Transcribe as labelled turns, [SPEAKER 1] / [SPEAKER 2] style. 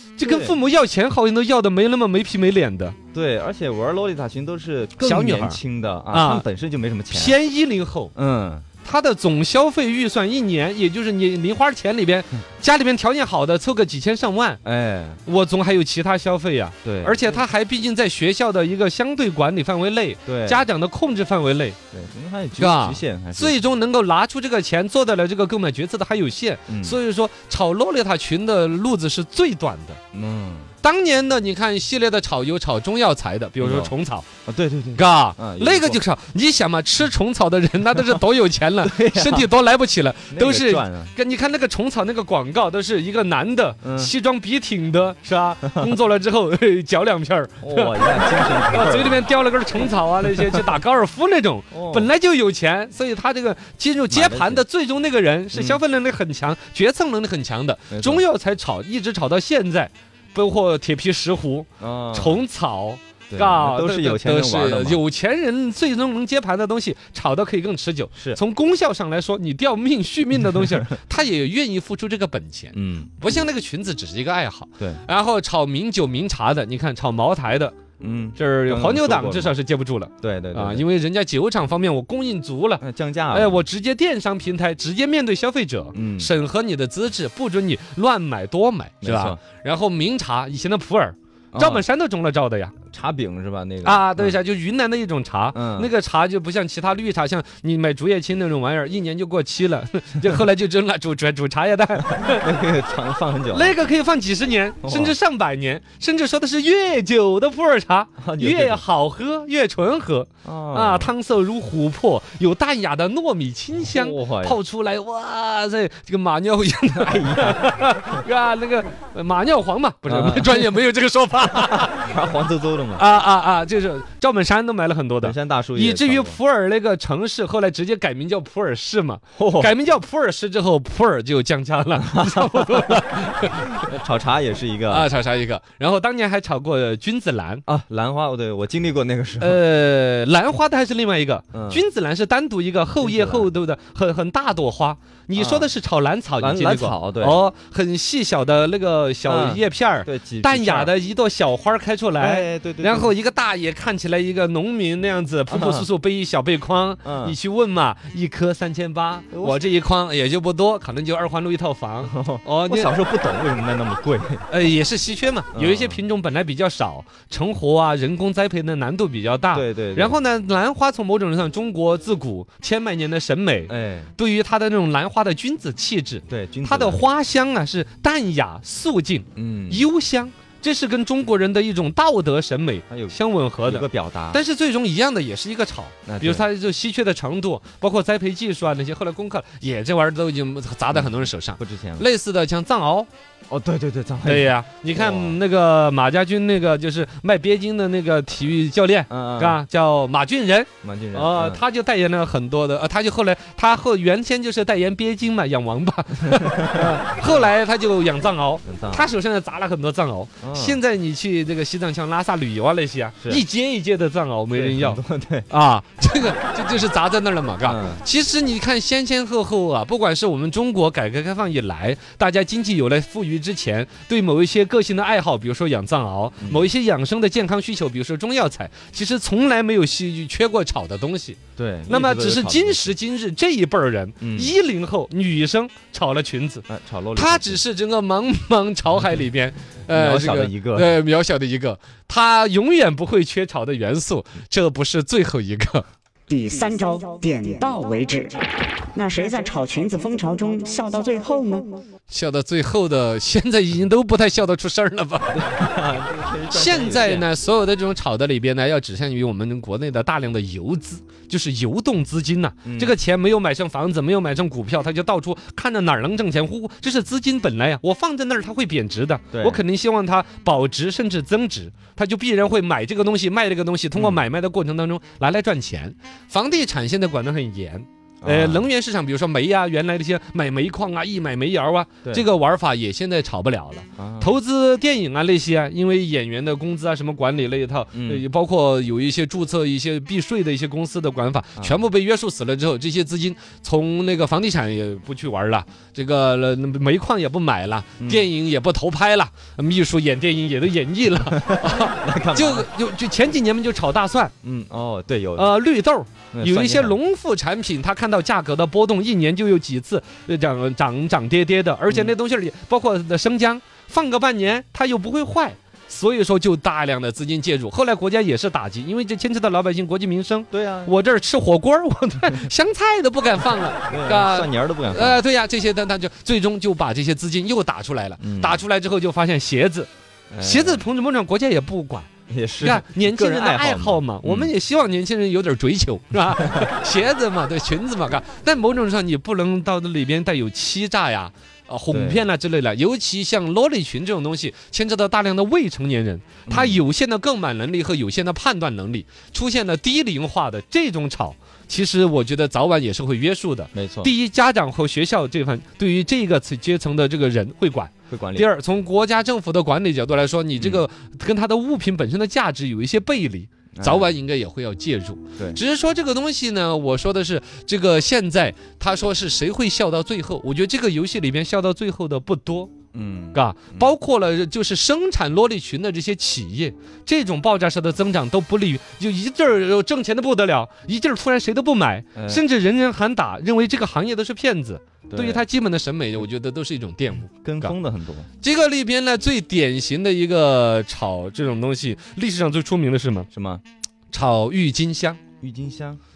[SPEAKER 1] 就跟
[SPEAKER 2] 对
[SPEAKER 1] 父母要钱，好像都要的没那么没皮没脸的，
[SPEAKER 2] 对，而且玩洛丽塔群都是更
[SPEAKER 1] 小女孩
[SPEAKER 2] 年轻的啊，
[SPEAKER 1] 啊
[SPEAKER 2] 他们本身就没什么钱，
[SPEAKER 1] 偏一零后，
[SPEAKER 2] 嗯，
[SPEAKER 1] 他的总消费预算一年，也就是你零花钱里边，
[SPEAKER 2] 嗯
[SPEAKER 1] 家里边条件好的凑个几千上万，
[SPEAKER 2] 哎，
[SPEAKER 1] 我总还有其他消费呀、
[SPEAKER 2] 对，
[SPEAKER 1] 而且他还毕竟在学校的一个相对管理范围内，
[SPEAKER 2] 对
[SPEAKER 1] 家长的控制范围内，
[SPEAKER 2] 对，因为还有局
[SPEAKER 1] 是吧
[SPEAKER 2] 局限，还是
[SPEAKER 1] 最终能够拿出这个钱做到了这个购买决策的还有限，
[SPEAKER 2] 嗯
[SPEAKER 1] 所以说炒洛丽塔群的路子是最短的。
[SPEAKER 2] 嗯
[SPEAKER 1] 当年的你看系列的炒有炒中药材的，比如说
[SPEAKER 2] 嗯
[SPEAKER 1] 虫草，
[SPEAKER 2] 啊，对对对，
[SPEAKER 1] 嘎
[SPEAKER 2] 嗯，有
[SPEAKER 1] 那个
[SPEAKER 2] 过
[SPEAKER 1] 就炒。你想嘛，吃虫草的人那都是多有钱 了，身体多来不起了，
[SPEAKER 2] 那
[SPEAKER 1] 都
[SPEAKER 2] 个
[SPEAKER 1] 是
[SPEAKER 2] 赚啊，
[SPEAKER 1] 跟你看那个虫草那个广告，都是一个男的，
[SPEAKER 2] 嗯
[SPEAKER 1] 西装笔挺的，是 吧？工作了之后嘿嚼两片儿，
[SPEAKER 2] 哇，你看精神
[SPEAKER 1] 然后嘴里面叼了根虫草啊，那些去打高尔夫那种。
[SPEAKER 2] 哦
[SPEAKER 1] 本来就有钱，所以他这个进入接盘的最终那个人
[SPEAKER 2] 嗯
[SPEAKER 1] 是消费能力很强、决策能力很强的
[SPEAKER 2] 没，错
[SPEAKER 1] 中药材炒一直炒到现在。包括铁皮石斛、
[SPEAKER 2] 啊
[SPEAKER 1] 虫草，
[SPEAKER 2] 对
[SPEAKER 1] 嘎，
[SPEAKER 2] 都是有钱人玩的
[SPEAKER 1] 啊都
[SPEAKER 2] 嘛
[SPEAKER 1] 是，有钱人最终能接盘的东西，炒的可以更持久。
[SPEAKER 2] 是
[SPEAKER 1] 从功效上来说，你吊命续命的东 西儿，他也愿意付出这个本钱。
[SPEAKER 2] 嗯，
[SPEAKER 1] 不像那个裙子只是一个爱好，
[SPEAKER 2] 对，
[SPEAKER 1] 然后炒名酒名茶的，你看炒茅台的，
[SPEAKER 2] 嗯，
[SPEAKER 1] 这儿
[SPEAKER 2] 刚刚
[SPEAKER 1] 黄牛
[SPEAKER 2] 说
[SPEAKER 1] 党
[SPEAKER 2] 过了
[SPEAKER 1] 至
[SPEAKER 2] 嘛
[SPEAKER 1] 少是接不住了
[SPEAKER 2] 对对对
[SPEAKER 1] 啊，
[SPEAKER 2] 对
[SPEAKER 1] 因为人家酒厂方面我供应足了，
[SPEAKER 2] 哎降价了，
[SPEAKER 1] 哎，我直接电商平台直接面对消费者，
[SPEAKER 2] 嗯
[SPEAKER 1] 审核你的资质，不准你乱买多买，是
[SPEAKER 2] 没
[SPEAKER 1] 吧
[SPEAKER 2] 错？
[SPEAKER 1] 然后名茶，以前的普洱，
[SPEAKER 2] 啊
[SPEAKER 1] 赵本山都种了赵的呀，
[SPEAKER 2] 哦茶饼是吧？那个
[SPEAKER 1] 啊，对一
[SPEAKER 2] 嗯
[SPEAKER 1] 下，就云南的一种茶，
[SPEAKER 2] 嗯
[SPEAKER 1] 那个茶就不像其他绿茶，像你买竹叶青那种玩意儿，一年就过期了， 就后来就扔了，煮煮煮茶叶 蛋，
[SPEAKER 2] 那个藏放很久，
[SPEAKER 1] 那个可以放几十年，
[SPEAKER 2] 哇
[SPEAKER 1] 甚至上百年，甚至说的是越久的普洱 茶
[SPEAKER 2] 啊有这
[SPEAKER 1] 越
[SPEAKER 2] 种
[SPEAKER 1] 好喝，越醇和啊，
[SPEAKER 2] 啊
[SPEAKER 1] 汤色如琥珀，有淡雅的糯米清香。
[SPEAKER 2] 哇哎
[SPEAKER 1] 泡出来，哇塞，这个马尿一样的，哎 呀，啊，那个呃马尿黄嘛，不是、
[SPEAKER 2] 啊
[SPEAKER 1] 专业没有这个说法
[SPEAKER 2] 还黄邹邹的嘛，
[SPEAKER 1] 啊啊啊，就是赵本山都买了很多的
[SPEAKER 2] 本，山大叔也
[SPEAKER 1] 以至于
[SPEAKER 2] 上过
[SPEAKER 1] 普洱那个城市后来直接改名叫普洱市嘛，
[SPEAKER 2] 哦
[SPEAKER 1] 改名叫普洱市之后，普洱就降价 了，差不多了
[SPEAKER 2] 炒茶也是一个
[SPEAKER 1] 啊，炒啥一个？然后当年还炒过君子 兰，
[SPEAKER 2] 啊，兰花，对我经历过那个时候，
[SPEAKER 1] 呃，兰花的还是另外一个，
[SPEAKER 2] 嗯
[SPEAKER 1] 君子兰是单独一个后叶
[SPEAKER 2] 君子兰
[SPEAKER 1] 后头的很很大朵花，你说的是炒兰草，
[SPEAKER 2] 兰
[SPEAKER 1] 你经历
[SPEAKER 2] 兰
[SPEAKER 1] 过
[SPEAKER 2] 草对
[SPEAKER 1] 哦，很细小的那个小
[SPEAKER 2] 嗯
[SPEAKER 1] 叶片儿，
[SPEAKER 2] 对，几
[SPEAKER 1] 淡雅，
[SPEAKER 2] 几
[SPEAKER 1] 的一朵小花开出
[SPEAKER 2] 片儿
[SPEAKER 1] 来。
[SPEAKER 2] 哎，对对，对
[SPEAKER 1] 然后一个大爷看起来一个农民那样 子，朴朴素素背一小背筐，
[SPEAKER 2] 嗯哎
[SPEAKER 1] 你去问嘛，一颗三千八，
[SPEAKER 2] 我
[SPEAKER 1] 我这一筐也就不多，可能就二环路一套 房。哦，
[SPEAKER 2] 我
[SPEAKER 1] 你
[SPEAKER 2] 小时候不懂为什么卖那么 贵，
[SPEAKER 1] 呃也是稀缺嘛，
[SPEAKER 2] 嗯
[SPEAKER 1] 有一些品种本来比较少，成活啊、人工栽培的难度比较大。
[SPEAKER 2] 对对，对
[SPEAKER 1] 啊然后呢，兰花从某种程度上，中国自古千百年的审美，
[SPEAKER 2] 哎，
[SPEAKER 1] 对于它的那种兰花的君子气质，
[SPEAKER 2] 对，君子
[SPEAKER 1] 它的
[SPEAKER 2] 兰
[SPEAKER 1] 花香啊是淡雅、素净、
[SPEAKER 2] 嗯
[SPEAKER 1] 幽香。这是跟中国人的一种道德审美
[SPEAKER 2] 还有
[SPEAKER 1] 相吻合
[SPEAKER 2] 一个
[SPEAKER 1] 的。
[SPEAKER 2] 表达，
[SPEAKER 1] 但是最终一样的也是一个草
[SPEAKER 2] 那，
[SPEAKER 1] 比如
[SPEAKER 2] 啊对
[SPEAKER 1] 它就稀缺的程度，包括栽培技术啊那些，后来攻克了也这玩意儿都已经砸在很多人手上。
[SPEAKER 2] 不值钱了。
[SPEAKER 1] 类似的像藏獒，
[SPEAKER 2] 哦，对对对，张惠
[SPEAKER 1] 对
[SPEAKER 2] 妹，
[SPEAKER 1] 呀、你
[SPEAKER 2] 哇
[SPEAKER 1] 看那个马家军那个就是卖鳖精的那个体育教练。
[SPEAKER 2] 嗯嗯，
[SPEAKER 1] 啊，叫马俊仁
[SPEAKER 2] 满俊人嗯
[SPEAKER 1] 哦，他就代言了很多的，呃，他就后来他后原先就是代言鳖精嘛， 养王八，呃后来他就养藏獒，
[SPEAKER 2] 嗯
[SPEAKER 1] 他手上也砸了很多藏獒。现在你去这个西藏像拉萨旅游啊那些啊，
[SPEAKER 2] 是
[SPEAKER 1] 一阶一阶的藏獒没人要，
[SPEAKER 2] 对，
[SPEAKER 1] 啊，这个这就是砸在那儿了嘛，嘎。
[SPEAKER 2] 嗯
[SPEAKER 1] 其实你看先先后后啊，不管是我们中国改革开放以来，大家经济有了富裕之前，对某一些个性的爱好，比如说养藏獒，
[SPEAKER 2] 嗯
[SPEAKER 1] 某一些养生的健康需求，比如说中药材，其实从来没有西缺过炒的东西。
[SPEAKER 2] 对，
[SPEAKER 1] 那么
[SPEAKER 2] 一直都
[SPEAKER 1] 只是
[SPEAKER 2] 炒的
[SPEAKER 1] 今时今日这一辈儿人，
[SPEAKER 2] 嗯
[SPEAKER 1] 一零后女生炒了裙子。
[SPEAKER 2] 啊炒萝莉，
[SPEAKER 1] 她只是整个茫 茫潮海里边，呃，
[SPEAKER 2] 渺
[SPEAKER 1] 这
[SPEAKER 2] 小的一个
[SPEAKER 1] 对，渺小的一个，她永远不会缺炒的元素，这不是最后一个。
[SPEAKER 3] 第三招点到为止。那谁在炒裙子风潮中笑到最后呢？
[SPEAKER 1] 笑到最后的，现在已经都不太笑得出声儿了吧？
[SPEAKER 2] 啊
[SPEAKER 1] 现在呢，所有的这种炒的里边呢，要指向于我们国内的大量的游资，就是游动资金呐、
[SPEAKER 2] 嗯
[SPEAKER 1] 这个钱没有买上房子，没有买上股票，他就到处看着哪儿能挣钱，呼，这是资金本来呀、我放在那儿它会贬值的
[SPEAKER 2] 对，
[SPEAKER 1] 我肯定希望它保值甚至增值，它就必然会买这个东西，卖这个东西，通过
[SPEAKER 2] 嗯
[SPEAKER 1] 买卖的过程当中拿来赚钱。房地产现在管得很严，呃，
[SPEAKER 2] 啊
[SPEAKER 1] 能源市场，比如说煤呀、原来那些买煤矿啊、一买煤窑啊
[SPEAKER 2] 对，
[SPEAKER 1] 这个玩法也现在炒不了了。
[SPEAKER 2] 啊
[SPEAKER 1] 投资电影啊那些啊，因为演员的工资啊、什么管理那一套，
[SPEAKER 2] 嗯
[SPEAKER 1] 呃也包括有一些注册一些避税的一些公司的管法，
[SPEAKER 2] 啊
[SPEAKER 1] 全部被约束死了之后，这些资金从那个房地产也不去玩了，这个呃煤矿也不买了，
[SPEAKER 2] 嗯
[SPEAKER 1] 电影也不投拍了，秘书演电影也都演绎 了，
[SPEAKER 2] 干 嘛
[SPEAKER 1] 就就就前几年嘛就炒大蒜，
[SPEAKER 2] 嗯哦对有
[SPEAKER 1] 呃绿豆。
[SPEAKER 2] 那
[SPEAKER 1] 有
[SPEAKER 2] 算
[SPEAKER 1] 一些
[SPEAKER 2] 进来
[SPEAKER 1] 农副产品，它看到价格的波动，一年就有几次呃涨涨涨跌跌的，
[SPEAKER 2] 嗯
[SPEAKER 1] 而且那东西里包括的生姜，放个半年它又不会坏，所以说就大量的资金介入。后来国家也是打击，因为这牵扯到老百姓国计民生。
[SPEAKER 2] 对啊，
[SPEAKER 1] 我这儿吃火锅儿，我 这香菜都不敢放了。
[SPEAKER 2] 对
[SPEAKER 1] 啊
[SPEAKER 2] 啊蒜泥儿都不敢放，
[SPEAKER 1] 呃，对呀、这些但他就最终就把这些资金又打出来了。
[SPEAKER 2] 嗯
[SPEAKER 1] 打出来之后就发现鞋子，
[SPEAKER 2] 哎
[SPEAKER 1] 鞋子从某种程度上国家也不管。
[SPEAKER 2] 也是
[SPEAKER 1] 你看年轻
[SPEAKER 2] 个
[SPEAKER 1] 人
[SPEAKER 2] 人
[SPEAKER 1] 的爱
[SPEAKER 2] 好
[SPEAKER 1] 好嘛，
[SPEAKER 2] 嗯
[SPEAKER 1] 我们也希望年轻人有点追求，是 吧？鞋子嘛，对，裙子嘛，嘎。但某种上你不能到那里边带有欺诈呀。啊，哄骗啊之类的，尤其像萝莉裙这种东西，牵扯到大量的未成年人，
[SPEAKER 2] 嗯
[SPEAKER 1] 他有限的购买能力和有限的判断能力，出现了低龄化的这种炒，其实我觉得早晚也是会约束的。
[SPEAKER 2] 没错，
[SPEAKER 1] 第一，家长和学校这份对于这个阶层的这个人会管。
[SPEAKER 2] 会管理
[SPEAKER 1] 第二，从国家政府的管理角度来说，你这个跟它的物品本身的价值有一些背离。
[SPEAKER 2] 嗯哎
[SPEAKER 1] 早晚应该也会要介入，
[SPEAKER 2] 对
[SPEAKER 1] 只是说这个东西呢，我说的是这个现在他说是谁会笑到最后，我觉得这个游戏里边笑到最后的不多，
[SPEAKER 2] 嗯
[SPEAKER 1] 嘎，包括了就是生产萝莉裙的这些企业，这种爆炸式的增长都不利于，就一阵儿挣钱的不得了，一阵儿突然谁都不买，
[SPEAKER 2] 哎
[SPEAKER 1] 甚至人人喊打，认为这个行业都是骗子，对
[SPEAKER 2] 对
[SPEAKER 1] 于他基本的审美，我觉得都是一种玷污。
[SPEAKER 2] 跟风的很多，
[SPEAKER 1] 这个里边呢，最典型的一个炒这种东西，历史上最出名的是什么？
[SPEAKER 2] 什么
[SPEAKER 1] 炒郁金香，
[SPEAKER 2] 郁金香